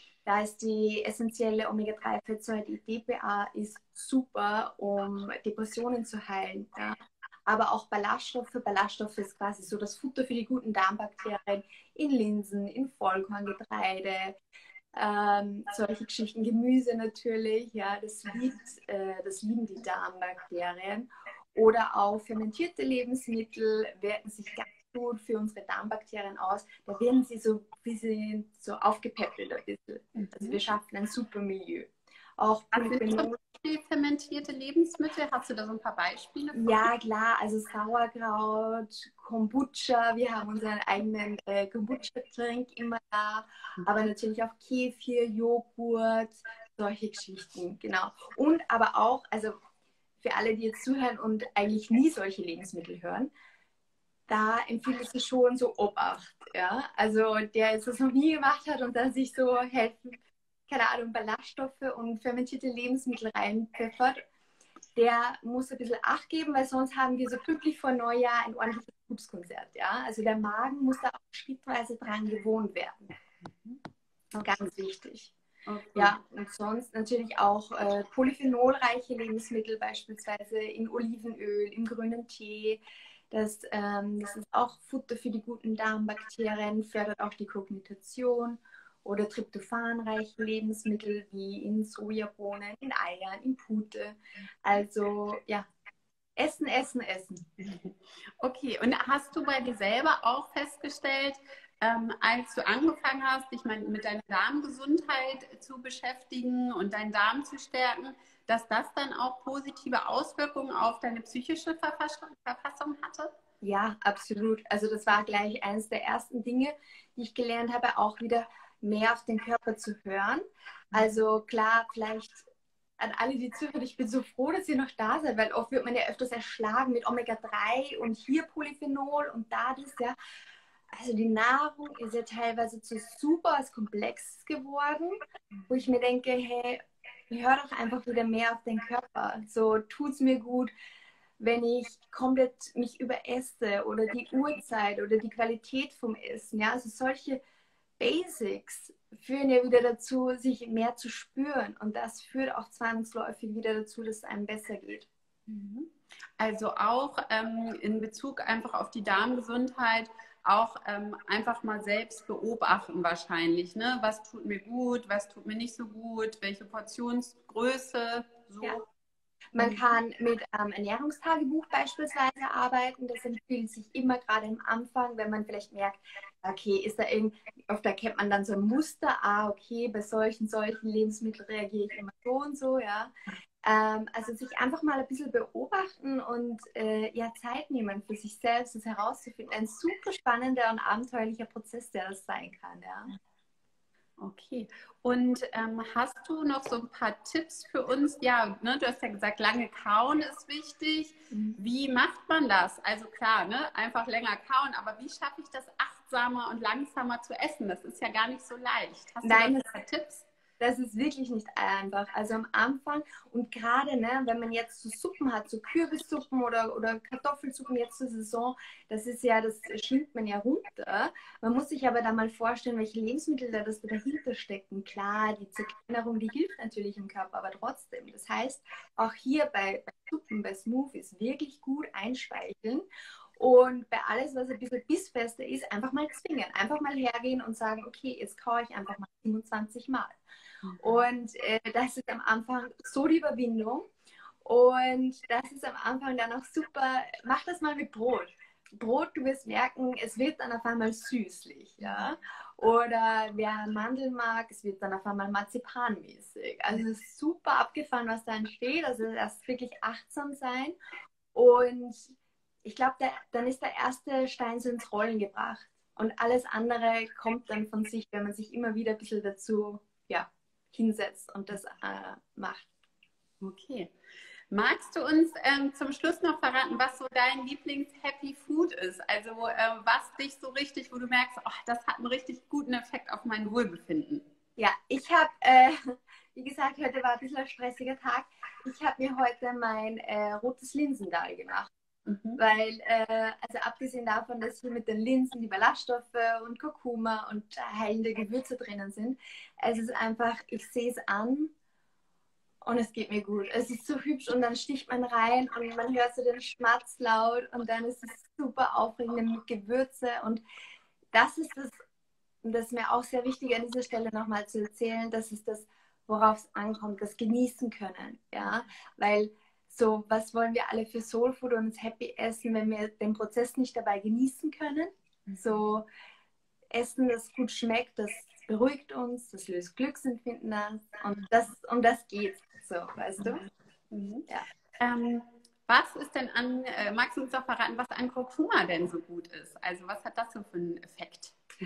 Da ist die essentielle Omega-3-Fettsäure, die DPA, ist super, um Depressionen zu heilen. Ja aber auch Ballaststoffe. Ballaststoffe ist quasi so das Futter für die guten Darmbakterien in Linsen, in Vollkorngetreide, ähm, solche Geschichten, Gemüse natürlich, ja, das, liebt, äh, das lieben die Darmbakterien. Oder auch fermentierte Lebensmittel wirken sich ganz gut für unsere Darmbakterien aus. Da werden sie so ein bisschen so aufgepäppelt ein bisschen. Also wir schaffen ein super Milieu. Auch Polyphenol fermentierte Lebensmittel? Hast du da so ein paar Beispiele? Von? Ja, klar. Also Sauerkraut, Kombucha. Wir haben unseren eigenen äh, Kombucha-Trink immer da. Mhm. Aber natürlich auch Kefir, Joghurt, solche Geschichten. Genau. Und aber auch, also für alle, die jetzt zuhören und eigentlich nie solche Lebensmittel hören, da empfiehlt es schon so Obacht. Ja? Also der jetzt das noch nie gemacht hat und dann sich so helfen keine Ahnung, Ballaststoffe und fermentierte Lebensmittel reinpfeffert, der muss ein bisschen Acht geben, weil sonst haben wir so glücklich vor Neujahr ein ordentliches Pupskonzert. Ja? Also der Magen muss da auch schrittweise dran gewohnt werden. Mhm. Ganz wichtig. Okay. Ja, und sonst natürlich auch äh, polyphenolreiche Lebensmittel, beispielsweise in Olivenöl, im grünen Tee. Das, ähm, das ist auch Futter für die guten Darmbakterien, fördert auch die Kognition oder tryptophanreiche Lebensmittel wie in Sojabohnen, in Eiern, in Pute. Also ja, Essen, Essen, Essen. Okay, und hast du bei dir selber auch festgestellt, ähm, als du angefangen hast, dich mit deiner Darmgesundheit zu beschäftigen und deinen Darm zu stärken, dass das dann auch positive Auswirkungen auf deine psychische Verfassung, Verfassung hatte? Ja, absolut. Also das war gleich eines der ersten Dinge, die ich gelernt habe, auch wieder mehr auf den Körper zu hören. Also klar, vielleicht an alle, die zuhören, ich bin so froh, dass ihr noch da seid, weil oft wird man ja öfters erschlagen mit Omega-3 und hier Polyphenol und da das, ja. Also die Nahrung ist ja teilweise zu super als komplex geworden, wo ich mir denke, hey, hör doch einfach wieder mehr auf den Körper. So tut es mir gut, wenn ich komplett mich überesse oder die Uhrzeit oder die Qualität vom Essen. Ja, also solche Basics führen ja wieder dazu, sich mehr zu spüren. Und das führt auch zwangsläufig wieder dazu, dass es einem besser geht. Mhm. Also auch ähm, in Bezug einfach auf die Darmgesundheit auch ähm, einfach mal selbst beobachten wahrscheinlich. Ne? Was tut mir gut, was tut mir nicht so gut, welche Portionsgröße. So. Ja. Man kann mit ähm, Ernährungstagebuch beispielsweise arbeiten. Das empfiehlt sich immer gerade am Anfang, wenn man vielleicht merkt, okay, ist da irgend, oft erkennt man dann so ein Muster, ah, okay, bei solchen, solchen Lebensmitteln reagiere ich immer so und so, ja. Ähm, also sich einfach mal ein bisschen beobachten und äh, ja, Zeit nehmen für sich selbst, das herauszufinden. Ein super spannender und abenteuerlicher Prozess, der das sein kann, ja. Okay. Und ähm, hast du noch so ein paar Tipps für uns? Ja, ne, du hast ja gesagt, lange kauen ist wichtig. Mhm. Wie macht man das? Also klar, ne, einfach länger kauen, aber wie schaffe ich das achtsamer und langsamer zu essen? Das ist ja gar nicht so leicht. Hast Nein, du noch ein paar Tipps? Das ist wirklich nicht einfach. Also am Anfang und gerade, ne, wenn man jetzt so Suppen hat, so Kürbissuppen oder, oder Kartoffelsuppen jetzt zur Saison, das ist ja, das schwimmt man ja runter. Man muss sich aber da mal vorstellen, welche Lebensmittel da das dahinter stecken. Klar, die Zerkleinerung, die hilft natürlich im Körper, aber trotzdem. Das heißt, auch hier bei, bei Suppen, bei Smoothies wirklich gut einspeicheln. Und bei alles, was ein bisschen bissfester ist, einfach mal zwingen. Einfach mal hergehen und sagen, okay, jetzt kaue ich einfach mal 27 Mal. Und äh, das ist am Anfang so die Überwindung. Und das ist am Anfang dann auch super. Mach das mal mit Brot. Brot, du wirst merken, es wird dann auf einmal süßlich, ja. Oder wer Mandeln mag, es wird dann auf einmal marzipanmäßig. Also es ist super abgefahren, was da entsteht. Also erst wirklich achtsam sein. Und ich glaube, dann ist der erste Stein so ins Rollen gebracht. Und alles andere kommt dann von sich, wenn man sich immer wieder ein bisschen dazu ja, hinsetzt und das äh, macht. Okay. Magst du uns ähm, zum Schluss noch verraten, was so dein Lieblings-Happy Food ist? Also äh, was dich so richtig, wo du merkst, oh, das hat einen richtig guten Effekt auf mein Wohlbefinden. Ja, ich habe, äh, wie gesagt, heute war ein bisschen ein stressiger Tag. Ich habe mir heute mein äh, rotes Linsendahl gemacht. Mhm. Weil, äh, also abgesehen davon, dass hier mit den Linsen die Ballaststoffe und Kurkuma und heilende Gewürze drinnen sind, es ist einfach, ich sehe es an und es geht mir gut. Es ist so hübsch und dann sticht man rein und man hört so den Schmatz laut und dann ist es super aufregend mit Gewürze und das ist das, und das ist mir auch sehr wichtig an dieser Stelle nochmal zu erzählen, das ist das, worauf es ankommt, das genießen können, ja, weil so, was wollen wir alle für Soul Food und happy essen, wenn wir den Prozess nicht dabei genießen können? Mhm. So, Essen, das gut schmeckt, das beruhigt uns, das löst Glücksempfinden aus und das, um das geht so, weißt du? Mhm. Ja. Ähm, was ist denn an, äh, magst du uns doch verraten, was an Kurkuma denn so gut ist? Also was hat das so für einen Effekt?